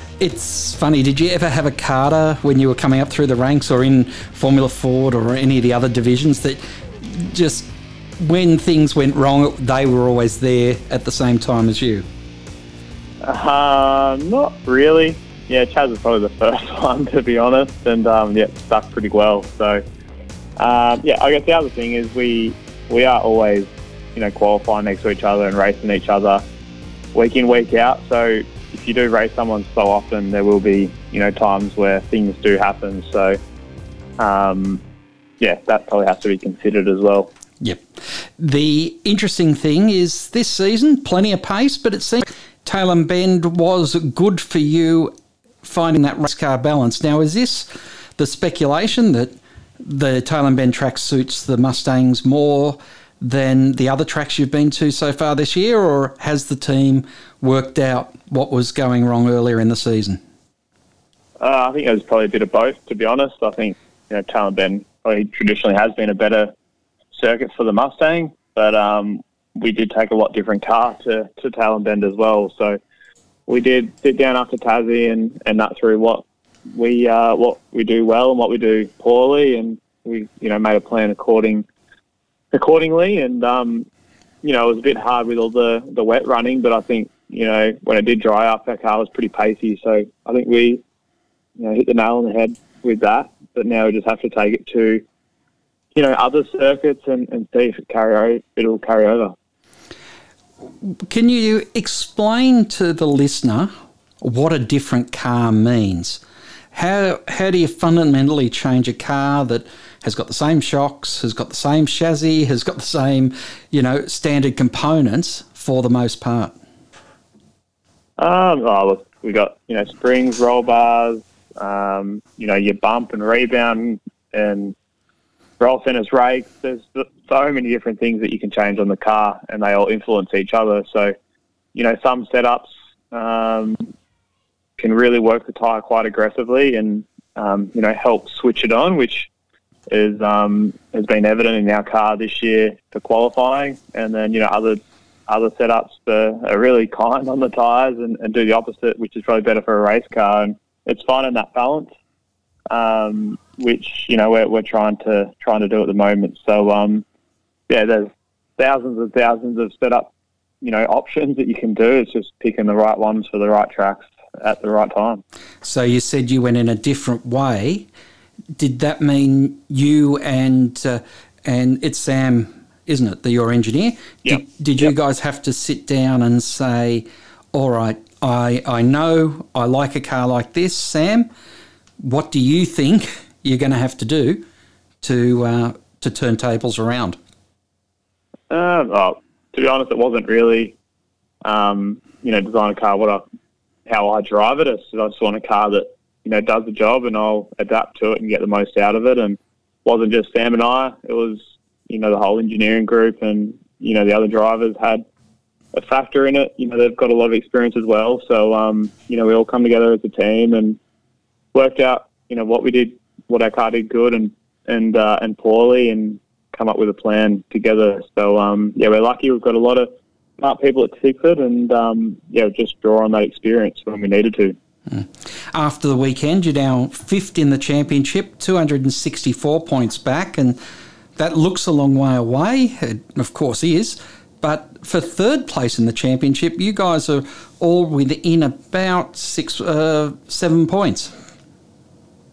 It's funny. Did you ever have a Carter when you were coming up through the ranks, or in Formula Ford, or any of the other divisions that just when things went wrong, they were always there at the same time as you? Uh, not really. Yeah, Chaz was probably the first one to be honest, and um, yeah, stuck pretty well. So um, yeah, I guess the other thing is we we are always you know qualifying next to each other and racing each other week in week out. So if you do race someone so often, there will be you know times where things do happen. So um, yeah, that probably has to be considered as well. Yep. The interesting thing is this season, plenty of pace, but it seems Tailem Bend was good for you finding that race car balance. Now, is this the speculation that the Tailem Bend track suits the Mustangs more than the other tracks you've been to so far this year, or has the team worked out what was going wrong earlier in the season? Uh, I think it was probably a bit of both, to be honest. I think you know Tailem Bend probably traditionally has been a better circuit for the Mustang, but um, we did take a lot different car to, to Tailem Bend as well. So we did sit down after Tassie and, and nut through what we uh, what we do well and what we do poorly, and we you know made a plan according accordingly. And um, you know it was a bit hard with all the the wet running, but I think you know when it did dry up, our car was pretty pacey. So I think we you know hit the nail on the head with that. But now we just have to take it to you know other circuits and, and see if it carry it'll carry over. Can you explain to the listener what a different car means? How how do you fundamentally change a car that has got the same shocks, has got the same chassis, has got the same, you know, standard components for the most part? Um, oh, look, we got you know springs, roll bars, um, you know your bump and rebound, and roll centers, rakes. There's so many different things that you can change on the car, and they all influence each other. So, you know, some setups um, can really work the tire quite aggressively, and um, you know help switch it on, which is um, has been evident in our car this year for qualifying. And then you know other other setups are, are really kind on the tires and, and, do the opposite, which is probably better for a race car. And it's finding that balance, um, which you know we're, we're trying to trying to do at the moment. So um, yeah, there's thousands and thousands of setup you know options that you can do. It's just picking the right ones for the right tracks at the right time. So you said you went in a different way. Did that mean you and uh, and it's Sam, isn't it? The your engineer. Yep. Did, did you guys have to sit down and say, "All right, I I know I like a car like this, Sam. What do you think you're going to have to do to uh, to turn tables around?" Oh, to be honest, it wasn't really, um, you know, design a car what I how I drive it. I just want a car that you know does the job, and I'll adapt to it and get the most out of it. And wasn't just Sam and I; it was you know the whole engineering group, and you know the other drivers had a factor in it. You know they've got a lot of experience as well, so um, you know we all come together as a team and worked out you know what we did, what our car did good and and uh, and poorly, and come up with a plan together. So um, yeah, we're lucky. We've got a lot of smart people at Tickford and um, yeah, just draw on that experience when we needed to. Hmm. After the weekend, you're now fifth in the championship, 264 points back, and that looks a long way away. It of course is. But for third place in the championship, you guys are all within about six, uh, seven points.